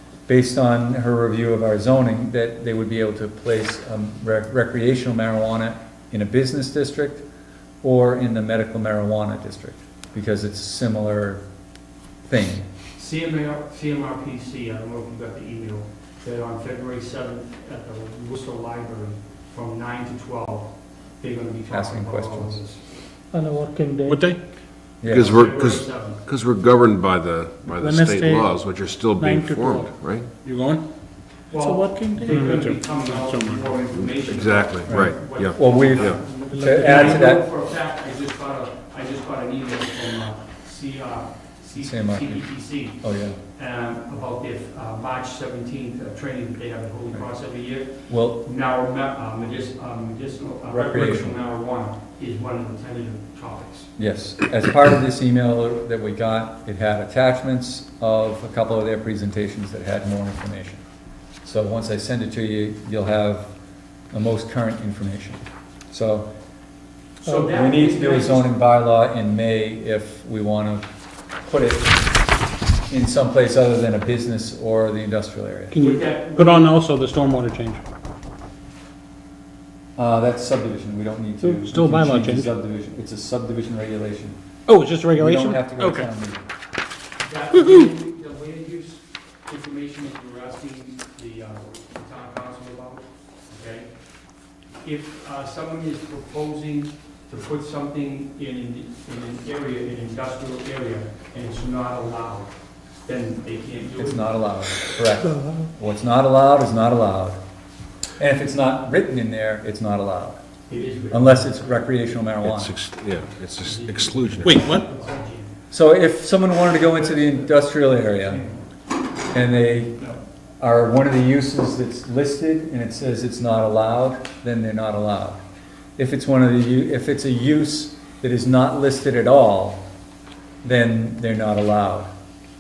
based on her review of our zoning, that they would be able to place um, rec- recreational marijuana in a business district or in the medical marijuana district, because it's a similar thing. CMR, CMRPC, I don't know if you got the email, that on February 7th at the Worcester Library, from 9 to 12, they're going to be talking Asking about all of questions. this. on a working day. What day? Yeah, Because we're, February because, 7th. because we're governed by the, by the state Wednesday, laws, which are still being nine to formed, right? You going? It's a Well, working they're day. going to be coming out with more information. Exactly, right, What- yeah. well, we've, Yeah. to add to And I know that, for a fact, I just got a, I just got an email from uh, C- uh, C- CMRPC. CPTC oh, yeah, um, about their uh, March 17th uh, training that they have at Holy Cross every year. well, Now, uh, medic- uh, medicinal, uh, Recreational. recreational marijuana is one of the tentative topics. Yes, as part of this email that we got, it had attachments of a couple of their presentations that had more information. So once I send it to you, you'll have the most current information. So So Oh, we that need is to do a nice. zoning bylaw in May if we want to put it in some place other than a business or the industrial area. Can With you that- put on also the stormwater change? Uh, that's subdivision, we don't need to. Still we can bylaw the change. Subdivision, it's a subdivision regulation. Oh, it's just a regulation? We don't have to go to Okay. town meeting. that- The land use information that you were asking the uh, the town council about, okay? If uh, someone is proposing to put something in, in an area, an industrial area, and it's not allowed, then they can't do it. It's not allowed, correct. What's not allowed is not allowed. And if it's not written in there, it's not allowed, It is. written. unless it's recreational It's, marijuana. ex- yeah, it's ex- exclusionary. Wait, what? So if someone wanted to go into the industrial area, and they No. are one of the uses that's listed, and it says it's not allowed, then they're not allowed. If it's one of the, u- if it's a use that is not listed at all, then they're not allowed,